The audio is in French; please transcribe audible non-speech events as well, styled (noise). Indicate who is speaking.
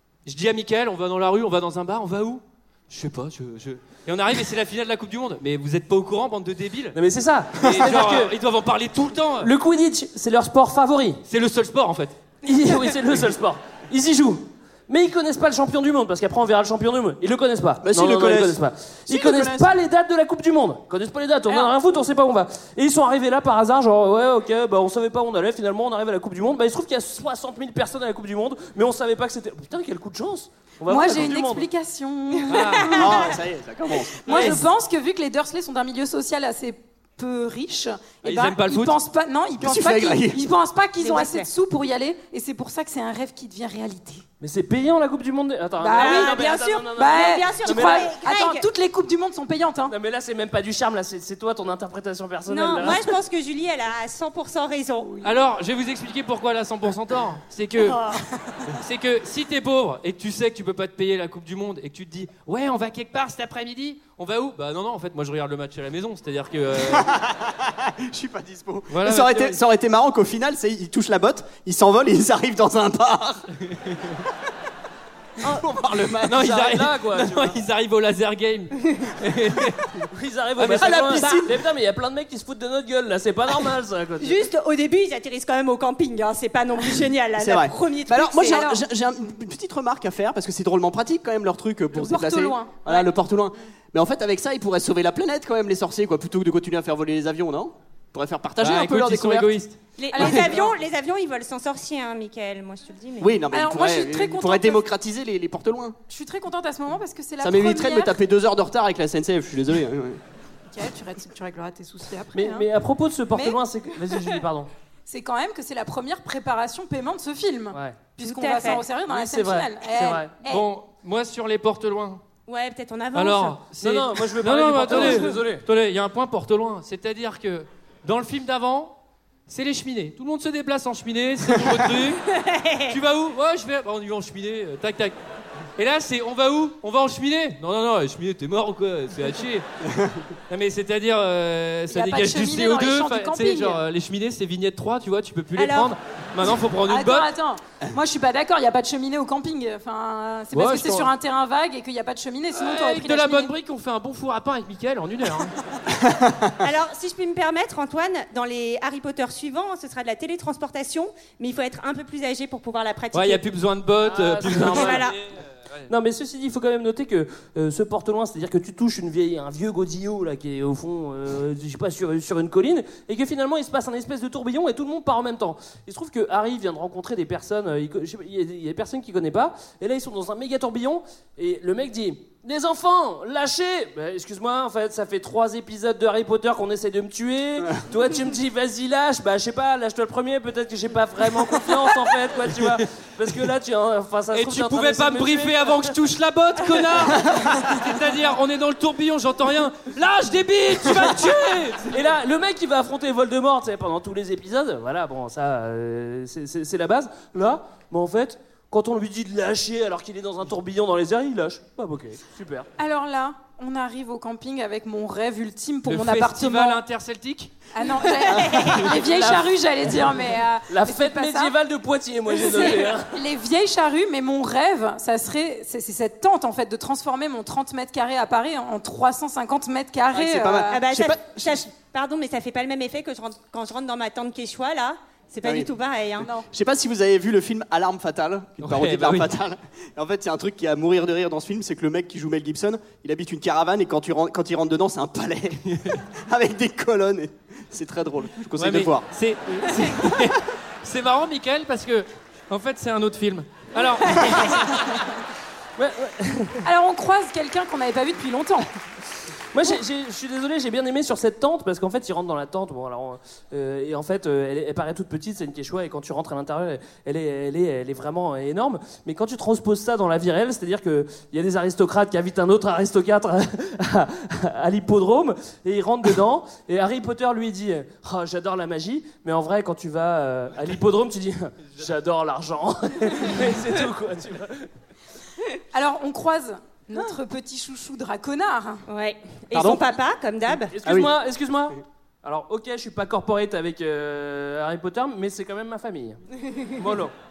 Speaker 1: je dis à Mickaël, on va dans la rue, on va dans un bar, on va où Je sais pas, je, je- Et on arrive et c'est la finale de la Coupe du Monde. Mais vous êtes pas au courant, bande de débiles
Speaker 2: Non mais c'est ça.
Speaker 1: Et
Speaker 2: C'est-à-dire
Speaker 1: genre,
Speaker 2: que
Speaker 1: euh, Ils doivent en parler tout le temps.
Speaker 2: le Quidditch, c'est leur sport favori.
Speaker 1: C'est le seul sport en fait.
Speaker 2: Ils- (laughs) oui, c'est le seul sport. Ils y jouent. Mais ils connaissent pas le champion du monde, parce qu'après on verra le champion du monde. Ils le connaissent pas.
Speaker 3: Bah si, ils le
Speaker 2: ils
Speaker 3: connaissent.
Speaker 2: pas.
Speaker 3: Si,
Speaker 2: ils,
Speaker 3: ils le
Speaker 2: connaissent,
Speaker 3: connaissent.
Speaker 2: pas les dates de la Coupe du Monde. Ils connaissent pas les dates, on en a
Speaker 4: Alors-
Speaker 2: rien à foutre, on sait pas où on va. Et ils sont arrivés là par hasard, genre ouais, ok, bah on savait pas où on allait, finalement on arrive à la Coupe du Monde. Bah il se trouve qu'il y a 60 000 personnes à la Coupe du Monde, mais on savait pas que c'était. Putain, quel coup de chance On va
Speaker 4: Moi,
Speaker 2: voir la
Speaker 4: j'ai
Speaker 2: Coupe
Speaker 4: une
Speaker 2: du Monde.
Speaker 4: explication.
Speaker 2: (laughs)
Speaker 3: Ah, ça y est, ça commence.
Speaker 4: Moi,
Speaker 2: Ouais,
Speaker 4: je
Speaker 2: c'est-
Speaker 4: pense que vu que les Dursley sont d'un milieu social assez peu riche, eh
Speaker 1: ils
Speaker 4: ben,
Speaker 1: aiment pas le
Speaker 4: ils
Speaker 1: foot
Speaker 4: pensent pas. Non, ils pensent
Speaker 3: tu
Speaker 4: pas
Speaker 3: fais,
Speaker 4: qu'ils
Speaker 3: Greg
Speaker 4: ils pensent pas
Speaker 5: Les
Speaker 4: qu'ils ont assez
Speaker 5: Dursley.
Speaker 4: de sous pour y aller, et c'est pour ça que c'est un rêve qui devient réalité.
Speaker 2: Mais c'est payant la Coupe du Monde. Attends,
Speaker 4: Bah
Speaker 2: non,
Speaker 4: oui,
Speaker 2: non, mais
Speaker 4: bien
Speaker 2: attends,
Speaker 4: sûr.
Speaker 2: non, non,
Speaker 4: Bah,
Speaker 5: non, bien sûr,
Speaker 4: tu
Speaker 5: mais
Speaker 4: crois-
Speaker 5: non, mais Greg-
Speaker 4: Attends, toutes les coupes du monde sont payantes, hein.
Speaker 2: non, mais là c'est même pas du charme, là c'est c'est toi ton interprétation
Speaker 4: Oh
Speaker 2: personnelle.
Speaker 5: Non,
Speaker 2: là.
Speaker 5: moi, je pense que Julie, elle a 100% raison.
Speaker 1: Alors, je vais vous expliquer pourquoi elle a 100% tort. C'est que,
Speaker 3: Oh.
Speaker 5: Oh.
Speaker 1: c'est que si t'es pauvre et que tu sais que tu peux pas te payer la Coupe du Monde et que tu te dis, ouais, on va quelque part cet après-midi, on va où Bah non, non, en fait, moi je regarde le match à la maison. C'est-à-dire que. euh,
Speaker 3: (laughs) Je suis pas dispo.
Speaker 1: Voilà,
Speaker 3: ça, aurait
Speaker 1: Mathieu.
Speaker 3: été, ça aurait été marrant qu'au final, c'est, ils touchent la botte, ils s'envolent et ils arrivent dans un bar. Pour voir le match.
Speaker 1: non, ils
Speaker 2: J'arrête
Speaker 1: arrivent
Speaker 2: là, quoi,
Speaker 1: (laughs) non,
Speaker 2: tu vois.
Speaker 1: ils arrivent au laser game.
Speaker 2: Ils arrivent au
Speaker 3: Ah, mais à la
Speaker 2: Mexique,
Speaker 3: piscine.
Speaker 2: Mais putain, mais il y a plein de mecs qui se foutent de notre gueule là, c'est pas normal ça. Quoi.
Speaker 5: Juste, au début, ils atterrissent quand même au camping. hein. C'est pas non plus génial. là.
Speaker 3: C'est
Speaker 5: Le
Speaker 3: vrai.
Speaker 5: premier truc,
Speaker 3: Bah alors, moi,
Speaker 5: c'est-
Speaker 3: j'ai, un- j'ai- j'ai un- une petite remarque à faire parce que c'est drôlement pratique quand même leur truc euh, pour se
Speaker 4: porte
Speaker 3: déplacer.
Speaker 4: au loin.
Speaker 3: Voilà, le porte au loin. Mais en fait, avec ça, ils pourraient sauver la planète quand même, les sorciers, quoi, plutôt que de continuer à faire voler les avions, non Ils pourraient faire partager
Speaker 1: Bah,
Speaker 3: un peu
Speaker 1: écoute,
Speaker 3: leur
Speaker 1: ils sont
Speaker 3: découverte.
Speaker 1: égoïstes.
Speaker 5: les,
Speaker 4: Alors-
Speaker 5: les avions, les avions, ils volent sans sorcier, hein, Mickaël. Moi, je te le dis. Mais...
Speaker 3: Oui, non, mais
Speaker 4: Alors,
Speaker 3: ils
Speaker 4: moi,
Speaker 3: pourraient,
Speaker 4: je suis très
Speaker 3: ils
Speaker 4: contente
Speaker 3: pourraient
Speaker 4: que-
Speaker 3: démocratiser les, les portes loin.
Speaker 4: Je suis très contente à ce moment parce que c'est la
Speaker 3: ça
Speaker 4: première.
Speaker 3: m'éviterait de me taper deux heures de retard avec la SNCF, je suis désolé. hein, ouais, ouais.
Speaker 4: Ok, tu, règles- tu régleras tes soucis après.
Speaker 2: Mais,
Speaker 4: hein.
Speaker 2: mais à propos de ce
Speaker 4: Mais-
Speaker 2: porte-loin, c'est que. Vas-y, Julie, pardon.
Speaker 4: C'est quand même que c'est la première préparation paiement de ce film,
Speaker 2: Ouais.
Speaker 4: puisqu'on
Speaker 5: Tout à
Speaker 4: va
Speaker 5: fait.
Speaker 4: s'en resservir dans
Speaker 2: Oui,
Speaker 4: la
Speaker 2: c'est
Speaker 4: scène
Speaker 2: vrai,
Speaker 4: finale.
Speaker 2: c'est
Speaker 4: Eh,
Speaker 2: vrai.
Speaker 4: eh,
Speaker 1: Bon, moi sur les portes loin.
Speaker 5: Ouais, peut-être on avance.
Speaker 1: Alors, c'est-
Speaker 2: Non, non, moi, je veux parler
Speaker 1: Non, non,
Speaker 2: du
Speaker 1: mais
Speaker 2: porte loin,
Speaker 1: attendez,
Speaker 2: je suis désolé.
Speaker 1: Attendez, il y a un point porte loin. C'est-à-dire que dans le film d'avant, c'est les cheminées. Tout le monde se déplace en cheminée, c'est nouveau truc.
Speaker 4: (laughs)
Speaker 1: tu vas où Ouais, je vais. Bah, on y va en cheminée, euh, tac, tac. Et là, c'est on va où On va en cheminée Non, non, non, la cheminée, t'es mort ou quoi C'est
Speaker 4: (laughs)
Speaker 1: à chier. non, mais c'est-à-dire, euh,
Speaker 4: y
Speaker 1: ça
Speaker 4: a pas de
Speaker 1: dégage du
Speaker 4: cheminée dans les
Speaker 1: CO2.
Speaker 4: champs du
Speaker 1: enfin, tu sais,
Speaker 4: camping.
Speaker 1: genre, euh, les cheminées, c'est vignette 3, tu vois, tu peux plus les
Speaker 5: Alors
Speaker 1: prendre. Maintenant, faut prendre une
Speaker 4: Attends,
Speaker 1: botte.
Speaker 4: attends. Moi, je suis pas d'accord. Il n'y a pas de cheminée au camping. Enfin, c'est
Speaker 1: Ouais,
Speaker 4: parce que
Speaker 1: je
Speaker 4: c'est
Speaker 1: t'en-
Speaker 4: sur un terrain vague et qu'il n'y a pas de cheminée. Sinon, t'aurais
Speaker 1: Avec
Speaker 4: pris
Speaker 1: de la
Speaker 4: cheminée.
Speaker 1: bonne brique, on fait un bon four à pain avec Michael en une heure. hein.
Speaker 5: (laughs)
Speaker 4: (laughs)
Speaker 5: Alors, si je puis me permettre, Antoine, dans les Harry Potter suivants, ce sera de la télétransportation, mais il faut être un peu plus âgé pour pouvoir la pratiquer.
Speaker 1: Ouais, il n'y a plus besoin de bottes,
Speaker 3: Ah,
Speaker 1: euh, plus besoin de-
Speaker 5: Voilà.
Speaker 2: Non, mais ceci dit, il faut quand même noter que euh, ce porte-loin, c'est-à-dire que tu touches une vieille, un vieux godillot là qui est au fond, euh, je sais pas, sur, sur une colline, et que finalement il se passe un espèce de tourbillon et tout le monde part en même temps. Il se trouve que Harry vient de rencontrer des personnes, euh, il co- je sais pas, il y, a des- il y a des personnes qu'il connaît pas, et là ils sont dans un méga tourbillon, et le mec dit Les enfants, lâchez Bah, Excuse-moi, en fait, ça fait trois épisodes de Harry Potter qu'on essaie de me tuer. Toi, tu me dis Vas-y, lâche, bah je sais pas, lâche-toi le premier, peut-être que j'ai pas vraiment confiance en fait, quoi, tu vois. Parce que là, tu. Enfin, ça se
Speaker 1: Et
Speaker 2: trouve,
Speaker 1: tu
Speaker 2: t'es en train
Speaker 1: pouvais
Speaker 2: d'essayer
Speaker 1: pas
Speaker 2: de
Speaker 1: me
Speaker 2: tuer.
Speaker 1: briefer avant que je touche la botte, connard
Speaker 2: (laughs)
Speaker 1: C'est-à-dire, on est dans le tourbillon, j'entends rien. Lâche des bites, tu vas me tuer
Speaker 2: Et là, le mec qui va affronter Voldemort tu sais, pendant tous les épisodes, voilà, bon, ça, euh, c'est- c'est c'est la base. Là, bah, en fait, quand on lui dit de lâcher alors qu'il est dans un tourbillon dans les airs, il lâche. Bah, ok, super.
Speaker 4: Alors là, on arrive au camping avec mon rêve ultime pour
Speaker 1: Le
Speaker 4: mon
Speaker 1: festival
Speaker 4: appartement.
Speaker 1: interceltique
Speaker 4: Ah non,
Speaker 2: (laughs)
Speaker 4: j'ai- les vieilles
Speaker 1: La-
Speaker 4: charrues, j'allais dire, mais. euh,
Speaker 2: La
Speaker 4: mais c'est
Speaker 2: fête
Speaker 4: pas ça.
Speaker 2: médiévale de Poitiers, moi j'ai noté. hein.
Speaker 4: C'est Les vieilles charrues, mais mon rêve, ça serait, c'est c'est cette tente en fait de transformer mon 30 mètres carrés à Paris en 350 mètres
Speaker 3: (laughs)
Speaker 4: carrés. euh.
Speaker 3: c'est pas mal.
Speaker 5: Ah bah,
Speaker 3: Je sais
Speaker 5: ça-
Speaker 3: pas-
Speaker 5: ça- Pardon, mais ça fait pas le même effet que je rentre- quand je rentre dans ma tente Quechua, là. C'est pas
Speaker 3: Ah oui.
Speaker 5: du tout pareil. hein.
Speaker 3: Je sais pas si vous avez vu le film Alarme fatale, qui est une parodie
Speaker 1: Ouais,
Speaker 3: de
Speaker 1: bah
Speaker 3: L'Alarme
Speaker 1: oui.
Speaker 3: fatale. Et en fait, il y a un truc qui est à mourir de rire dans ce film, c'est que le mec qui joue Mel Gibson, il habite une caravane et quand, tu rentres- quand il rentre dedans, c'est un
Speaker 1: (laughs)
Speaker 3: palais avec des colonnes. et C'est très drôle. Je vous conseille
Speaker 1: Ouais,
Speaker 3: de
Speaker 1: mais
Speaker 3: le voir.
Speaker 1: C'est, c'est, c'est marrant, Michael, parce que en fait, c'est un autre film. Alors,
Speaker 4: (laughs) Alors on croise quelqu'un qu'on n'avait pas vu depuis longtemps.
Speaker 2: (laughs) Moi, j'ai- j'ai- je suis désolé, j'ai bien aimé sur cette tente parce qu'en fait, il rentre dans la tente. Bon, alors, euh, et en fait, euh, elle, elle paraît toute petite, c'est une quechua, et quand tu rentres à l'intérieur, elle, elle est, elle, est, elle est vraiment énorme. Mais quand tu transposes ça dans la vie réelle, c'est-à-dire qu'il y a des aristocrates qui invitent un autre aristocrate à, à l'hippodrome, et ils rentrent dedans, et Harry Potter lui dit Ah, J'adore la magie, mais en vrai, quand tu vas euh, à l'hippodrome, tu dis J'adore l'argent. Mais c'est tout, quoi, tu vois.
Speaker 4: Alors on croise notre petit chouchou draconnard.
Speaker 5: Ouais. Et
Speaker 3: Pardon
Speaker 5: son papa, comme d'hab.
Speaker 4: Ah
Speaker 5: Ah
Speaker 2: Excuse-moi, excuse-moi. Alors, ok, je suis pas corporate avec euh, Harry Potter, mais c'est quand même ma famille. Voilà.